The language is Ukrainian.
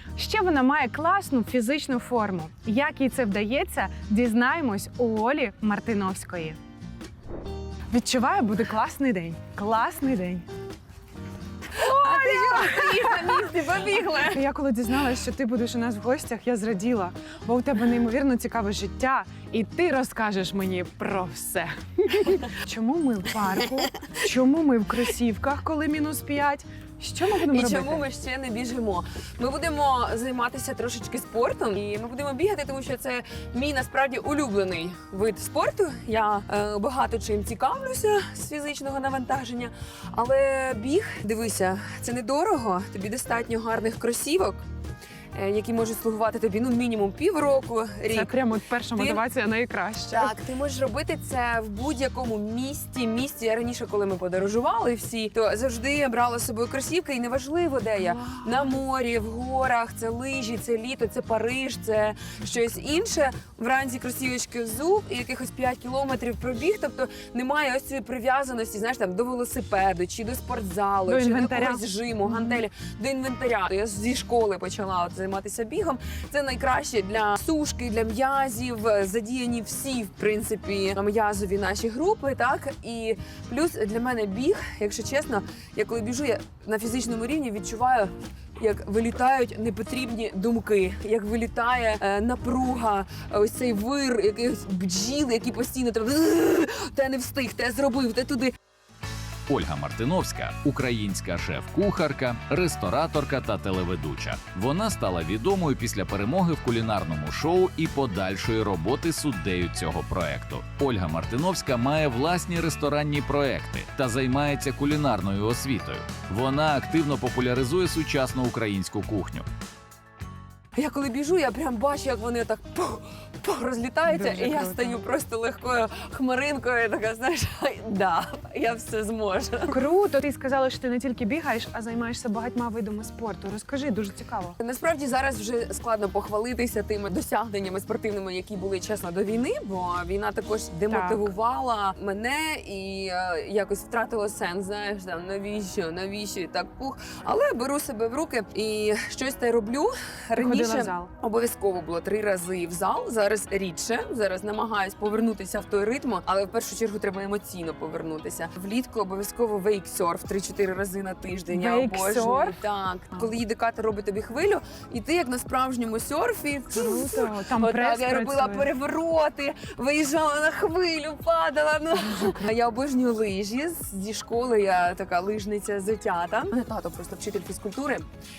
Ще вона має класну фізичну форму. Як їй це вдається, дізнаємось у Олі Мартиновської. Відчуваю, буде класний день. Класний день. Місці? Побігли. Я коли дізналася, що ти будеш у нас в гостях, я зраділа, бо у тебе неймовірно цікаве життя, і ти розкажеш мені про все. Чому ми в парку? Чому ми в кросівках, коли мінус 5? Що ми будемо І робити? чому ми ще не біжимо? Ми будемо займатися трошечки спортом, і ми будемо бігати, тому що це мій насправді улюблений вид спорту. Я е, багато чим цікавлюся з фізичного навантаження. Але біг, дивися, це недорого. Тобі достатньо гарних кросівок, е, які можуть слугувати тобі ну мінімум півроку, рік. Це прямо перша Ти- мотивація найкраща. Так, ти можеш робити це в будь-якому місті. Місті Я раніше, коли ми подорожували всі, то завжди я брала з собою кросівки, і неважливо, де я на морі, в горах, це лижі, це літо, це Париж, це щось інше. Вранці кросівочки взув і якихось 5 кілометрів пробіг. Тобто немає ось цієї прив'язаності, знаєш, там до велосипеду чи до спортзалу, До чи інвентаря. до якогось жиму, гантелі, до інвентаря. Я зі школи почала от займатися бігом. Це найкраще для сушки, для м'язів. Задіяні всі, в принципі, м'язові наші групи. Так і плюс для мене біг, якщо чесно, я коли біжу, я на фізичному рівні відчуваю. Як вилітають непотрібні думки, як вилітає е, напруга, ось цей вир, якихось бджіл, які постійно там те не встиг, те зробив, те туди. Ольга Мартиновська українська шеф-кухарка, рестораторка та телеведуча. Вона стала відомою після перемоги в кулінарному шоу і подальшої роботи суддею цього проекту. Ольга Мартиновська має власні ресторанні проекти та займається кулінарною освітою. Вона активно популяризує сучасну українську кухню. Я коли біжу, я прям бачу, як вони так пух, пух, розлітаються, Дуже і я круто. стаю просто легкою хмаринкою. Така знаєш, да, я все зможу. Круто, ти сказала, що ти не тільки бігаєш, а займаєшся багатьма видами спорту. Розкажи, дуже цікаво. Насправді зараз вже складно похвалитися тими досягненнями спортивними, які були чесно до війни, бо війна також демотивувала мене і е, якось втратило сенс. Знаєш, там навіщо, навіщо і так пух. Але беру себе в руки і щось та й роблю. ходила в зал? обов'язково було три рази в зал. Зараз рідше. Зараз намагаюсь повернутися в той ритм, але в першу чергу треба емоційно повернутися. Влітку обов'язково вейксерф 3-4 рази на тиждень. Я Вейксерф? обожнюю. Так, коли їде катер робить тобі хвилю, і ти як на справжньому серфі. Круто, там Отак, прес я робила працює. перевороти, виїжджала на хвилю, падала. Ну я обожнюю лижі. Зі школи я така лижниця затята. Мене тато просто вчитель фізкультури.